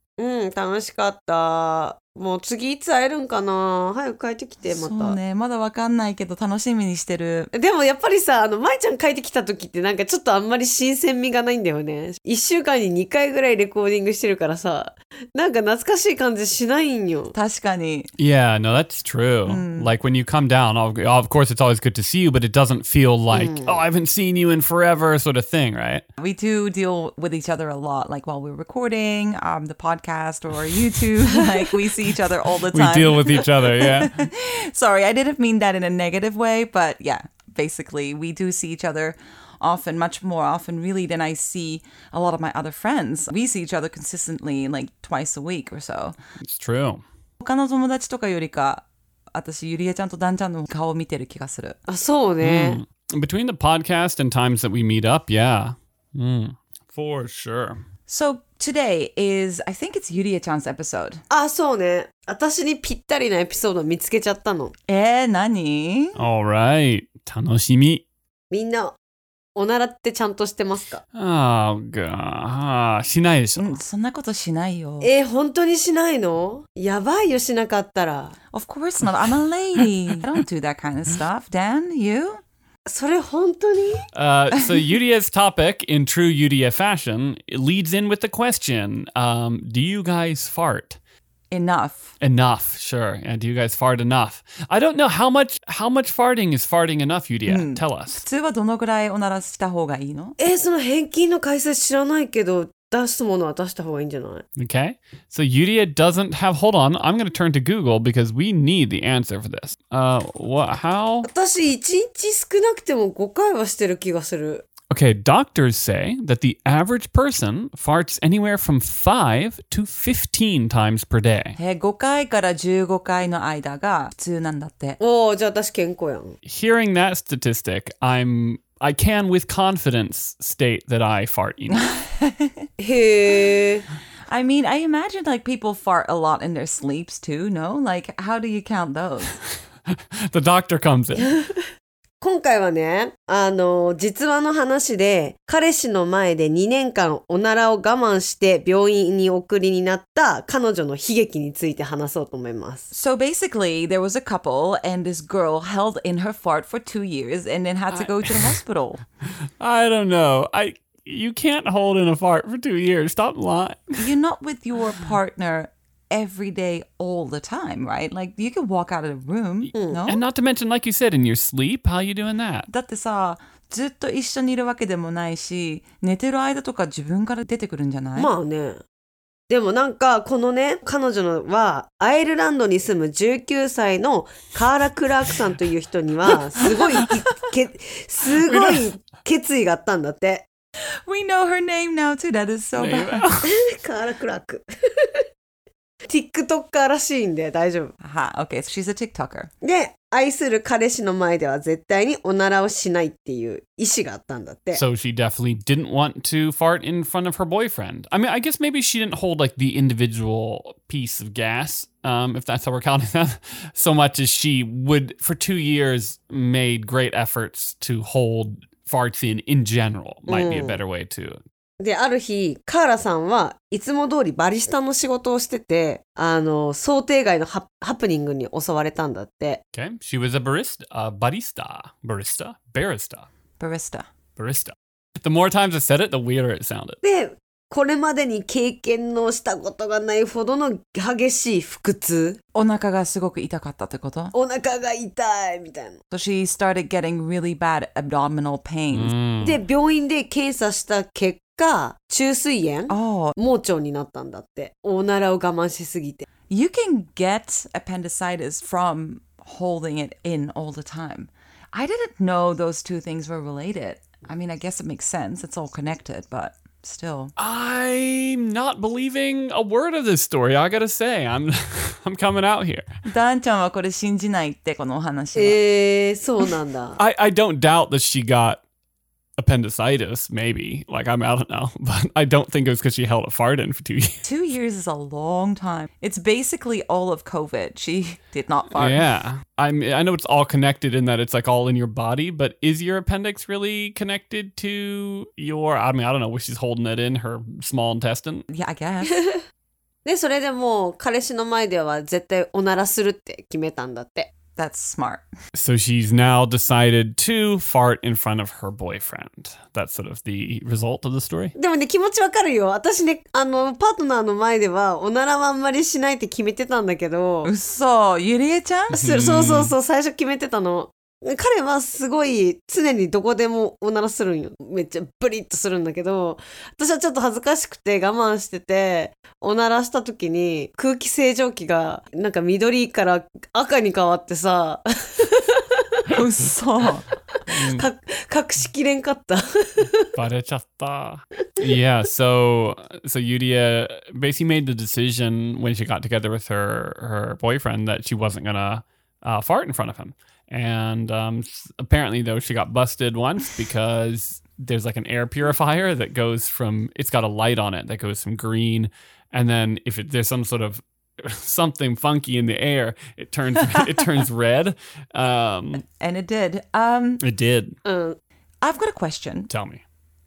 うん、楽しかった。もう次いつ会えるんかな早く帰ってきて、まそうた。ね、まだわかんないけど楽しみにしてる。でもやっぱりさ、あの、舞ちゃん帰ってきた時ってなんかちょっとあんまり新鮮味がないんだよね。1週間に2回ぐらいレコーディングしてるからさ、なんか懐かしい感じしないんよ。確かに。 Yeah, no, that's true. Like when you come down, of of course, it's always good to see you, but it doesn't feel like, oh, I haven't seen you in forever, sort of thing, right? We do deal with each other a lot, like while we're recording um, the podcast or YouTube. like we see each other all the We time. deal with each other, yeah. Sorry, I didn't mean that in a negative way, but yeah, basically, we do see each other often, much more often, really, than I see a lot of my other friends. We see each other consistently, like twice a week or so. it's true. 他の友達とかよりか、私、ゆりえちゃんとダンちゃんの顔を見てる気がする。あ、そうね。 Between the podcast and times that we meet up, yeah. Mm, for sure. So today is, I think it's Yuria-chan's episode. あ、そうね。私にぴったりなエピソードを見つけちゃったの。 Eh, nani? All right. Tanoshimi. みんな、おならってちゃんとしてますか Oh, God. しないでしょ。Mm, そんなことしないよ。えー、本当にしないのやばいよ、しなかったら。 Of course not. I'm a lady. I don't do that kind of stuff. Dan, you? それ本当に Uh, so Yudia's topic, in true Yudia fashion, it leads in with the question: um, Do you guys fart Enough. enough? Sure. Yeah, do you guys fart enough? I don't know how much how much farting is farting enough, Yudia. Tell us. 普通はどのぐらいおならした方がいいのえー、その返金の解説知らないけど、出すものは出した方がいいんじゃない Okay. So Yudia doesn't have. Hold on. I'm going to turn to Google because we need the answer for this. Uh, what? How? 私、1日少なくても5回はしてる気がする。 Okay. Doctors say that the average person farts anywhere from five to fifteen times per day. えー5回から15回の間が普通なんだって。おー、じゃあ私健康やん。 hearing that statistic, I'm I can with confidence state that I fart enough. へー。 I mean, I imagine like people fart a lot in their sleeps too, no? Like, how do you count those? the doctor comes in. 今回はね、あの、実話の話で、彼氏の前で2年間おならを我慢して病院に送りになった彼女の悲劇について話そうと思います。 So basically, there was a couple, and this girl held in her fart for two years and then had to go to the hospital. I don't know. I you can't hold in a fart for two years. Stop lying. You're not with your partner every day, all the time, right? Like, you can walk out of the room, no? Mm. And not to mention, like you said, in your sleep, how you doing that? だってさ、ずっと一緒にいるわけでもないし、寝てる間とか自分から出てくるんじゃない、まあね。でもなんか、このね、彼女のは、アイルランドに住む19歳のカーラ・クラークさんという人には、すごい、いけすごい決意があったんだって。 We know her name now too. That is so bad. カーラ・クラーク。TikToker らしいんで大丈夫。 Aha, okay, so she's a TikToker. で、愛する彼氏の前では絶対におならをしないっていう意思があったんだって。 So she definitely didn't want to fart in front of her boyfriend. I mean, I guess maybe she didn't hold like the individual piece of gas, um, if that's how we're counting that, so much as she would for two years made great efforts to hold farts in in general. Might be a Mm. better way to. で、ある日、カーラさんはいつも通りバリスタの仕事をしてて、あの、想定外のハハプニングに襲われたんだって。 Okay, she was a barista, a barista, barista, barista, Barista. barista. The more times I said it, the weirder it sounded. で、これまでに経験のしたことがないほどの激しい腹痛。お腹がすごく痛かったってことお腹が痛いみたいな。 So she started getting really bad abdominal pains. Mm. で、病院で検査した結果、虫垂炎 Oh, 盲腸になったんだって。おならを我慢しすぎて。 you can get appendicitis from holding it in all the time. I didn't know those two things were related. I mean, I guess it makes sense. It's all connected, but still. I'm not believing a word of this story. I gotta say, I'm I'm coming out here. ダンちゃんはこれ信じないって、このお話は。Eh. えー、そうなんだ。 I I don't doubt that she got appendicitis. Maybe like I'm out now, but I don't think it was because she held a fart in for two years. Two years is a long time. It's basically all of COVID. She did not fart. Yeah, I'm. I know it's all connected in that it's like all in your body, but is your appendix really connected to your? I mean, I don't know. Where she's holding it in her small intestine. Yeah, I guess. で、それでもう彼氏の前では絶対おならするって決めたんだって。 That's smart. So she's now decided to fart in front of her boyfriend. That's sort of the result of the story. でもね、気持ちわかるよ。私ね、あの、パートナーの前ではおならはあんまりしないって決めてたんだけど、嘘ゆりえちゃんそそうそうそう、最初決めてたの。彼はすごい常にどこでもおならするんよ。めっちゃブリッとするんだけど、私はちょっと恥ずかしくて我慢してて、おならした時に空気清浄機がなんか緑から赤に変わってさ、嘘か隠しきれんかった。 Barachata. yeah, so so Yudia basically made the decision when she got together with her her boyfriend that she wasn't gonna uh, fart in front of him. And um, s- apparently, though, she got busted once because there's like an air purifier that goes from it's got a light on it that goes from green and then if it, there's some sort of something funky in the air it turns it turns red um And it did. Um, it did うん。 I've got a question. tell me